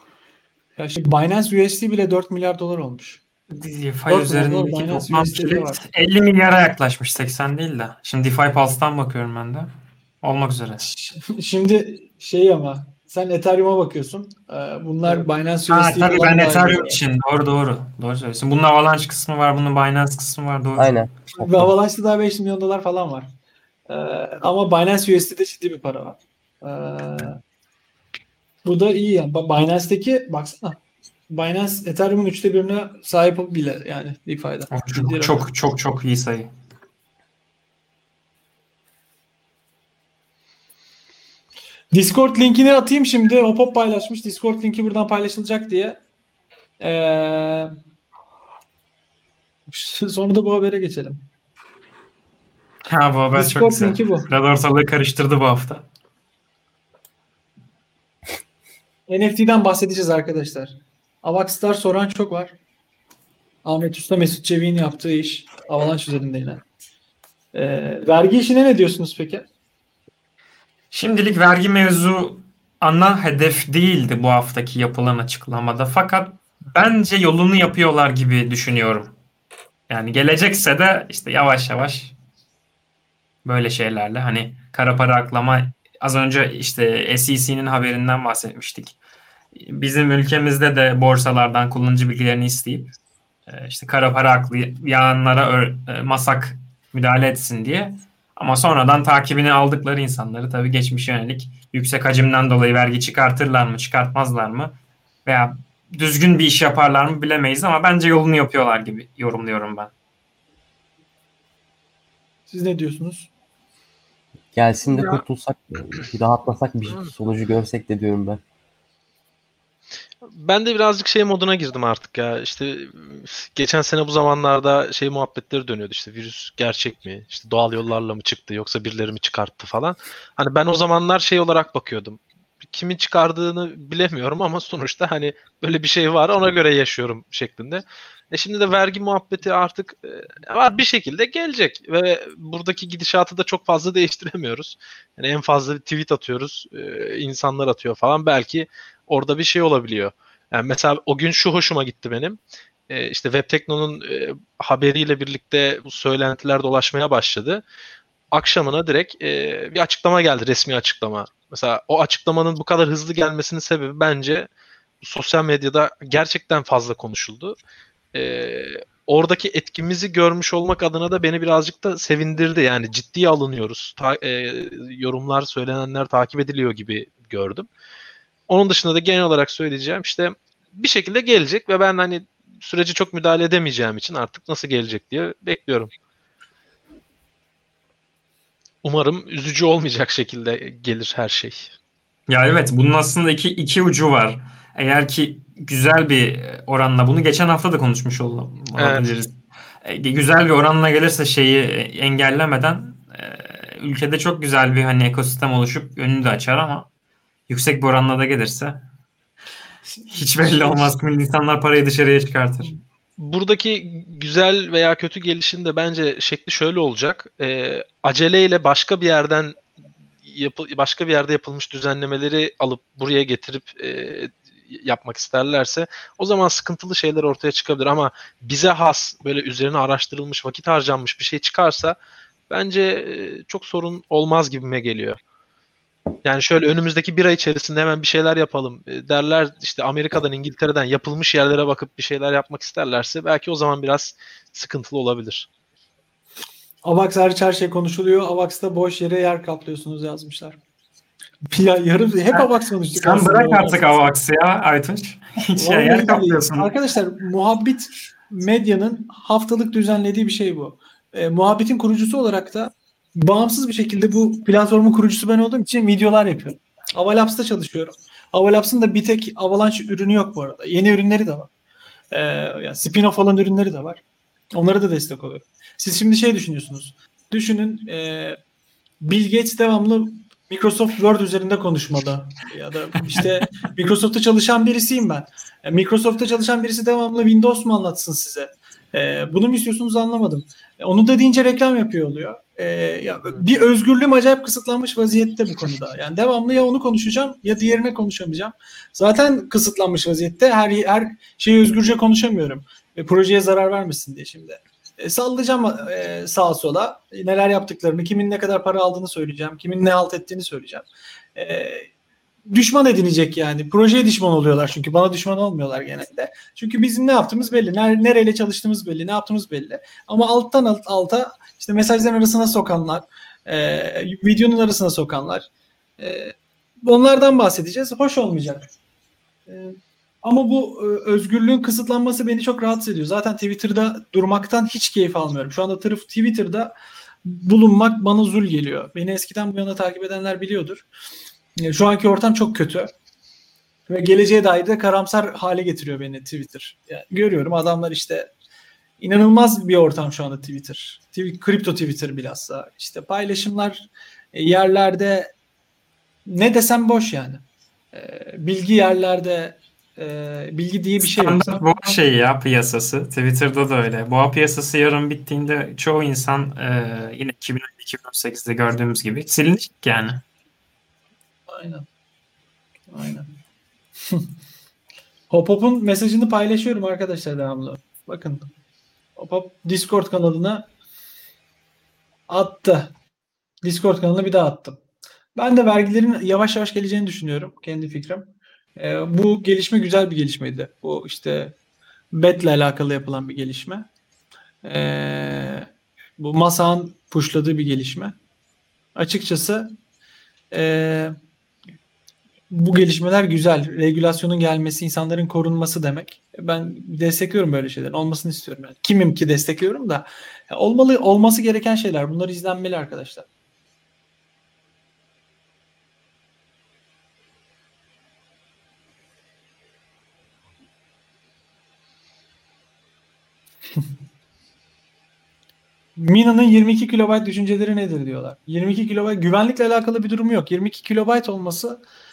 Ya şimdi Binance USD bile 4 milyar dolar olmuş. DeFi Dört üzerindeki Binance toplam USD'de kilit var. 50 milyara yaklaşmış 80 değil de. Şimdi DeFi Pulse'dan bakıyorum ben de. Olmak üzere. Şimdi şey ama sen Ethereum'a bakıyorsun. Ee, Bunlar Binance Ha, USD tabii falan ben. Ethereum için doğru doğru. Doğru söylüyorsun. Bunun Avalanche kısmı var, bunun Binance kısmı var doğru. Aynen. Ve Avalanche'da daha 5 milyon dolar falan var. Ee, ama Binance USD'de ciddi bir para var. Ee, bu da iyi yani. Binance'deki baksana. Binance Ethereum'un üçte birine sahip bile yani DeFi'de. Çok, çok çok çok iyi sayı. Discord linkini atayım şimdi. Hop hop paylaşmış. Discord linki buradan paylaşılacak diye. Ee, sonra da bu habere geçelim. Ha bu haber çok Discord güzel. linki bu. Biraz ortalığı karıştırdı bu hafta. NFT'den bahsedeceğiz arkadaşlar. Avax'tar soran çok var. Ahmet Usta Mesut Çevik'in yaptığı iş. Avalanche üzerinde yine. Ee, vergi işine ne diyorsunuz peki? Şimdilik vergi mevzu ana hedef değildi bu haftaki yapılan açıklamada. Fakat bence yolunu yapıyorlar gibi düşünüyorum. Yani gelecekse de işte yavaş yavaş böyle şeylerle hani kara para aklama az önce işte SEC'nin haberinden bahsetmiştik. Bizim ülkemizde de borsalardan kullanıcı bilgilerini isteyip e, işte kara para aklayanlara e, masak müdahale etsin diye ama sonradan takibini aldıkları insanları tabii geçmişe yönelik yüksek hacimden dolayı vergi çıkartırlar mı, çıkartmazlar mı? Veya düzgün bir iş yaparlar mı bilemeyiz ama bence yolunu yapıyorlar gibi yorumluyorum ben. Siz ne diyorsunuz? Gelsin de Ya. kurtulsak, bir rahatlasak bir sonucu görsek de diyorum ben. Ben de birazcık şey moduna girdim artık ya. İşte geçen sene bu zamanlarda şey muhabbetleri dönüyordu işte virüs gerçek mi? İşte doğal yollarla mı çıktı yoksa birileri mi çıkarttı falan. Hani ben o zamanlar şey olarak bakıyordum. Kimin çıkardığını bilemiyorum ama sonuçta hani böyle bir şey var ona göre yaşıyorum şeklinde. E şimdi de vergi muhabbeti artık e, var bir şekilde gelecek ve buradaki gidişatı da çok fazla değiştiremiyoruz. Yani en fazla tweet atıyoruz, e, insanlar atıyor falan. Belki orada bir şey olabiliyor. Yani mesela o gün şu hoşuma gitti benim. E, işte Webtekno'nun e, haberiyle birlikte bu söylentiler dolaşmaya başladı. Akşamına direkt e, bir açıklama geldi, resmi açıklama. Mesela o açıklamanın bu kadar hızlı gelmesinin sebebi bence sosyal medyada gerçekten fazla konuşuldu. E, oradaki etkimizi görmüş olmak adına da beni birazcık da sevindirdi. Yani ciddiye alınıyoruz. Ta, e, yorumlar, söylenenler takip ediliyor gibi gördüm. Onun dışında da genel olarak söyleyeceğim işte bir şekilde gelecek ve ben hani süreci çok müdahale edemeyeceğim için artık nasıl gelecek diye bekliyorum. Umarım üzücü olmayacak şekilde gelir her şey. Ya evet bunun aslında iki, iki ucu var. Eğer ki güzel bir oranla bunu geçen hafta da konuşmuş oldum. olabiliriz. E, güzel bir oranla gelirse şeyi engellemeden e, ülkede çok güzel bir hani ekosistem oluşup önünü de açar ama yüksek bir oranla da gelirse hiç belli olmaz. İnsanlar parayı dışarıya çıkartır. Buradaki güzel veya kötü gelişin de bence şekli şöyle olacak. E, aceleyle başka bir yerden yapı, başka bir yerde yapılmış düzenlemeleri alıp buraya getirip e, yapmak isterlerse o zaman sıkıntılı şeyler ortaya çıkabilir ama bize has böyle üzerine araştırılmış vakit harcanmış bir şey çıkarsa bence e, çok sorun olmaz gibime geliyor. Yani şöyle önümüzdeki bir ay içerisinde hemen bir şeyler yapalım e, derler işte Amerika'dan İngiltere'den yapılmış yerlere bakıp bir şeyler yapmak isterlerse belki o zaman biraz sıkıntılı olabilir. Avax hariç her şey konuşuluyor. Avax'ta boş yere yer kaplıyorsunuz yazmışlar. Ya yarım hep Avax konuştuk. Sen bırak artık Avax'ı ya Aytunç. Hiç ya, yer kaplıyorsun. Arkadaşlar muhabbit medyanın haftalık düzenlediği bir şey bu. E, muhabbetin kurucusu olarak da bağımsız bir şekilde bu platformun kurucusu ben olduğum için videolar yapıyorum. Avalabs'ta çalışıyorum. Avalabs'ın da bir tek Avalanche ürünü yok bu arada. Yeni ürünleri de var. Ee, yani spin-off olan ürünleri de var. Onlara da destek oluyorum. Siz şimdi şey düşünüyorsunuz. Düşünün e, Bill Gates devamlı Microsoft Word üzerinde konuşmalı. Ya da işte Microsoft'ta çalışan birisiyim ben. Yani Microsoft'ta çalışan birisi devamlı Windows mu anlatsın size? E, bunu mu istiyorsunuz anlamadım. E, onu da deyince reklam yapıyor oluyor. E, ya bir özgürlüğüm acayip kısıtlanmış vaziyette bu konuda. Yani devamlı ya onu konuşacağım ya diğerine konuşamayacağım. Zaten kısıtlanmış vaziyette her her şeyi özgürce konuşamıyorum. E, projeye zarar vermesin diye şimdi. E, sallayacağım e, sağa sola neler yaptıklarını, kimin ne kadar para aldığını söyleyeceğim, kimin ne halt ettiğini söyleyeceğim. E, düşman edinecek yani. Projeye düşman oluyorlar çünkü bana düşman olmuyorlar genelde. Çünkü bizim ne yaptığımız belli, nere, nereyle çalıştığımız belli, ne yaptığımız belli. Ama alttan alt, alta işte mesajların arasına sokanlar, e, videonun arasına sokanlar, onlardan bahsedeceğiz. Hoş olmayacak. Ama bu özgürlüğün kısıtlanması beni çok rahatsız ediyor. Zaten Twitter'da durmaktan hiç keyif almıyorum. Şu anda tırıf Twitter'da bulunmak bana zul geliyor. Beni eskiden bu yana takip edenler biliyordur. Şu anki ortam çok kötü. Ve geleceğe dair de karamsar hale getiriyor beni Twitter. Yani görüyorum adamlar işte inanılmaz bir ortam şu anda Twitter. Kripto Twitter bilhassa. İşte paylaşımlar yerlerde ne desem boş yani. Bilgi yerlerde e, bilgi diye bir şey yok. Boğa şey ya piyasası. Twitter'da da öyle. Boğa piyasası yarın bittiğinde çoğu insan e, yine 2017-2018'de gördüğümüz gibi silinecek yani. Aynen. Aynen. Hop Hop'un mesajını paylaşıyorum arkadaşlar devamlı. Bakın. Hop Hop Discord kanalına attı. Discord kanalına bir daha attım. Ben de vergilerin yavaş yavaş geleceğini düşünüyorum. Kendi fikrim. E, bu gelişme güzel bir gelişmeydi. Bu işte BET'le alakalı yapılan bir gelişme. E, bu masanın pushladığı bir gelişme. Açıkçası e, bu gelişmeler güzel. Regülasyonun gelmesi, insanların korunması demek. Ben destekliyorum böyle şeylerin. Olmasını istiyorum. Yani. Kimim ki destekliyorum da. olmalı olması gereken şeyler. Bunlar izlenmeli arkadaşlar. Mina'nın 22 kilobayt düşünceleri nedir diyorlar. 22 kilobayt güvenlikle alakalı bir durum yok. 22 kilobayt olması